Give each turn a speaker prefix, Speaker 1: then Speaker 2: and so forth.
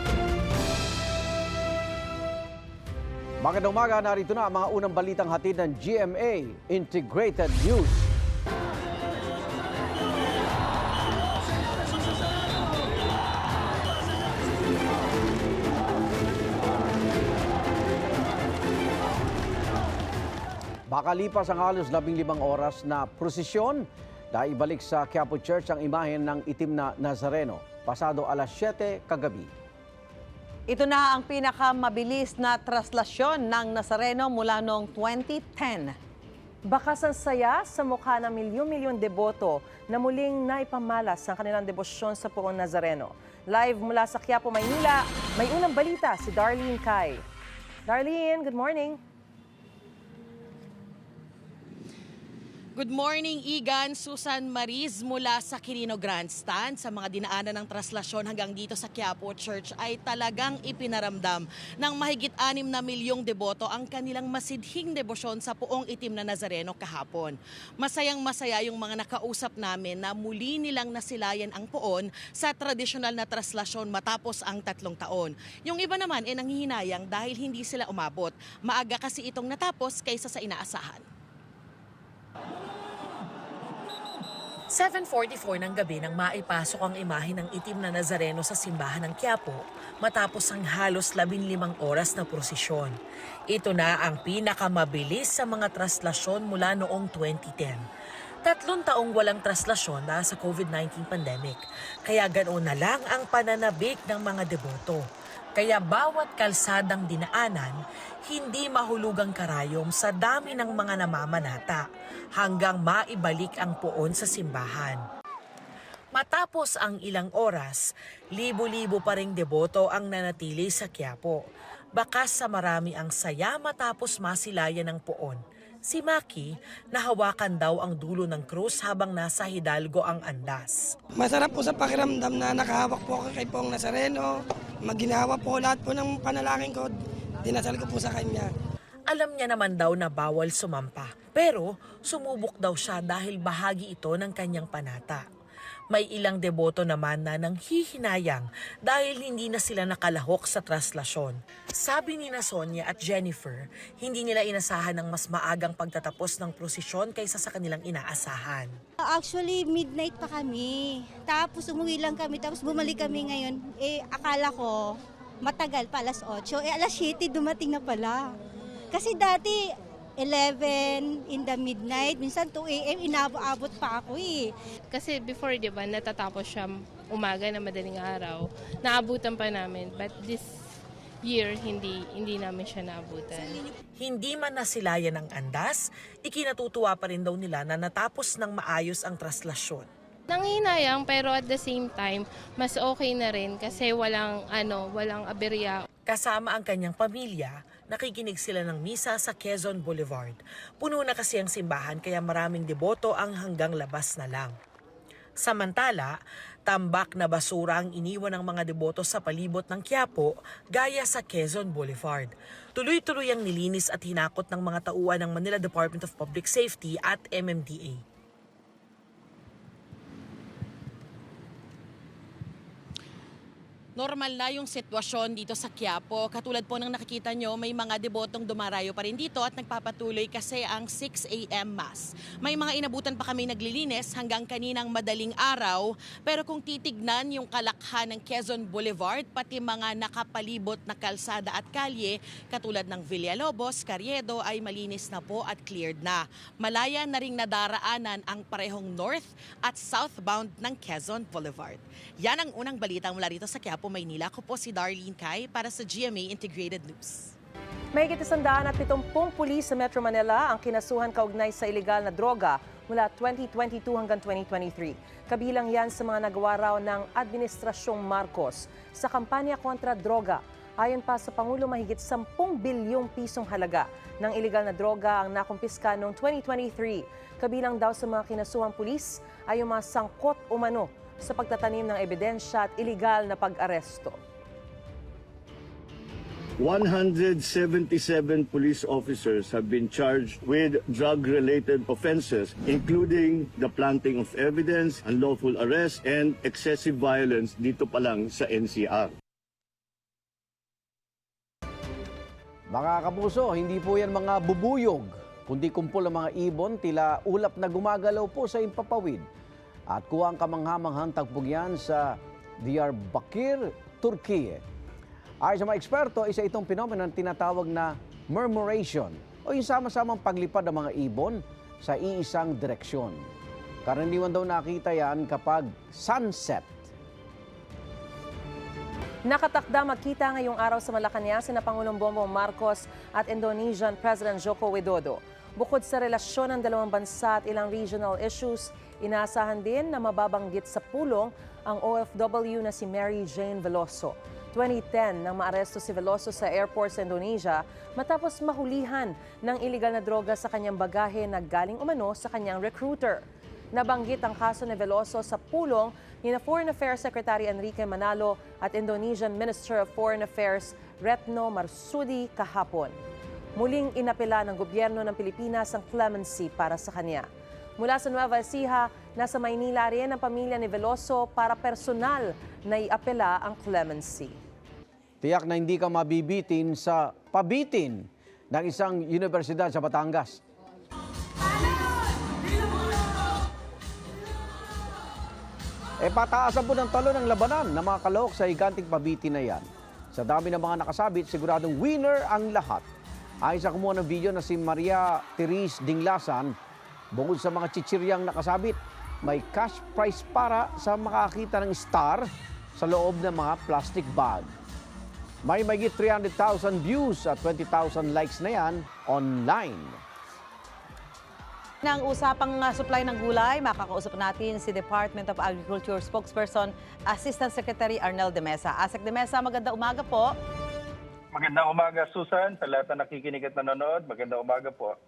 Speaker 1: Magandang umaga, narito na ang mga unang balitang hatid ng GMA Integrated News. Makalipas ang halos labing limang oras na prosesyon, dahil ibalik sa Quiapo Church ang imahen ng itim na Nazareno, pasado alas 7 kagabi.
Speaker 2: Ito na ang pinakamabilis na traslasyon ng Nazareno mula noong 2010.
Speaker 3: Bakas ang saya sa mukha ng milyon-milyon deboto na muling naipamalas ang kanilang debosyon sa Poong Nazareno. Live mula sa Quiapo, Maynila, may unang balita si Darlene Kai. Darlene, good morning.
Speaker 4: Good morning, Igan. Susan Mariz mula sa Quirino Grandstand. Sa mga dinaanan ng traslasyon hanggang dito sa Quiapo Church ay talagang ipinaramdam ng mahigit anim na milyong deboto ang kanilang masidhing debosyon sa puong itim na Nazareno kahapon. Masayang masaya yung mga nakausap namin na muli nilang nasilayan ang puon sa tradisyonal na traslasyon matapos ang tatlong taon. Yung iba naman ay nanghihinayang dahil hindi sila umabot. Maaga kasi itong natapos kaysa sa inaasahan.
Speaker 5: 7.44 ng gabi nang maipasok ang imahe ng itim na Nazareno sa simbahan ng Quiapo matapos ang halos 15 oras na prosesyon. Ito na ang pinakamabilis sa mga traslasyon mula noong 2010. Tatlong taong walang traslasyon dahil sa COVID-19 pandemic. Kaya ganoon na lang ang pananabik ng mga deboto. Kaya bawat kalsadang dinaanan, hindi mahulugang karayom sa dami ng mga namamanata hanggang maibalik ang poon sa simbahan. Matapos ang ilang oras, libo-libo pa ring deboto ang nanatili sa Quiapo. Bakas sa marami ang saya matapos masilayan ng poon. Si Maki, nahawakan daw ang dulo ng krus habang nasa Hidalgo ang andas.
Speaker 6: Masarap po sa pakiramdam na nakahawak po ako kay Pong Nazareno. Maginawa po lahat po ng panalangin ko. Dinasal ko po sa kanya.
Speaker 5: Alam niya naman daw na bawal sumampa. Pero sumubok daw siya dahil bahagi ito ng kanyang panata. May ilang deboto naman na nang hihinayang dahil hindi na sila nakalahok sa traslasyon. Sabi ni na Sonia at Jennifer, hindi nila inasahan ng mas maagang pagtatapos ng prosesyon kaysa sa kanilang inaasahan.
Speaker 7: Actually, midnight pa kami. Tapos umuwi lang kami, tapos bumalik kami ngayon. Eh, akala ko, matagal pa, alas 8. Eh, alas 7, dumating na pala. Kasi dati, 11 in the midnight, minsan 2 a.m., inaabot pa ako eh.
Speaker 8: Kasi before, di ba, natatapos siya umaga na madaling araw. Naabutan pa namin. But this year, hindi hindi namin siya naabutan.
Speaker 5: Hindi man nasilayan ng andas, ikinatutuwa pa rin daw nila na natapos ng maayos ang traslasyon.
Speaker 8: Nanghinayang pero at the same time, mas okay na rin kasi walang ano, walang aberya.
Speaker 5: Kasama ang kanyang pamilya, nakikinig sila ng misa sa Quezon Boulevard. Puno na kasi ang simbahan kaya maraming deboto ang hanggang labas na lang. Samantala, tambak na basura ang iniwan ng mga deboto sa palibot ng Quiapo gaya sa Quezon Boulevard. Tuloy-tuloy ang nilinis at hinakot ng mga tauhan ng Manila Department of Public Safety at MMDA.
Speaker 4: Normal na yung sitwasyon dito sa Quiapo. Katulad po ng nakikita nyo, may mga debotong dumarayo pa rin dito at nagpapatuloy kasi ang 6 a.m. Mass. May mga inabutan pa kami naglilinis hanggang kaninang madaling araw. Pero kung titignan yung kalakhan ng Quezon Boulevard, pati mga nakapalibot na kalsada at kalye, katulad ng Villalobos, Carriedo, ay malinis na po at cleared na. Malaya na ring nadaraanan ang parehong north at southbound ng Quezon Boulevard. Yan ang unang balita mula rito sa Quiapo, Maynila. Ako po si Darlene Kai para sa GMA Integrated News.
Speaker 3: May isandaan at 70 pulis sa Metro Manila ang kinasuhan kaugnay sa ilegal na droga mula 2022 hanggang 2023. Kabilang yan sa mga nagawa raw ng Administrasyong Marcos sa kampanya kontra droga. Ayon pa sa Pangulo, mahigit 10 bilyong pisong halaga ng ilegal na droga ang nakumpiska noong 2023. Kabilang daw sa mga kinasuhang pulis ay yung mga sangkot umano sa pagtatanim ng ebidensya at ilegal na pag-aresto.
Speaker 9: 177 police officers have been charged with drug-related offenses, including the planting of evidence, unlawful arrest, and excessive violence dito pa lang sa NCR.
Speaker 1: Mga kapuso, hindi po yan mga bubuyog, kundi kumpol ng mga ibon, tila ulap na gumagalaw po sa impapawid. At kuha ang kamanghamanghang tagpugyan sa Diyarbakir, Turkey. Ayon sa mga eksperto, isa itong pinomeno na tinatawag na murmuration o yung sama-samang paglipad ng mga ibon sa iisang direksyon. Karaniwan daw nakita yan kapag sunset.
Speaker 3: Nakatakda magkita ngayong araw sa Malacanang sina Pangulong Bongbong Marcos at Indonesian President Joko Widodo. Bukod sa relasyon ng dalawang bansa at ilang regional issues, inaasahan din na mababanggit sa pulong ang OFW na si Mary Jane Veloso. 2010 nang maaresto si Veloso sa airport sa Indonesia matapos mahulihan ng iligal na droga sa kanyang bagahe na galing umano sa kanyang recruiter. Nabanggit ang kaso ni Veloso sa pulong ni na Foreign Affairs Secretary Enrique Manalo at Indonesian Minister of Foreign Affairs Retno Marsudi kahapon. Muling inapela ng gobyerno ng Pilipinas ang clemency para sa kanya. Mula sa Nueva Ecija, nasa Maynila rin ang pamilya ni Veloso para personal na iapela ang clemency.
Speaker 1: Tiyak na hindi ka mabibitin sa pabitin ng isang universidad sa Batangas. E pataasan po ng talo ng labanan ng mga kalahok sa higanting pabitin na yan. Sa dami ng mga nakasabit, siguradong winner ang lahat. Ayon sa kumuha ng video na si Maria Therese Dinglasan, bungod sa mga chichiryang nakasabit, may cash prize para sa makakita ng star sa loob ng mga plastic bag. May magit 300,000 views at 20,000 likes na yan online.
Speaker 2: Nang usapang uh, supply ng gulay, makakausap natin si Department of Agriculture spokesperson, Assistant Secretary Arnel de Mesa. Asek de Mesa, maganda umaga po.
Speaker 10: Magandang umaga, Susan. Sa lahat na nakikinig at nanonood, magandang umaga po.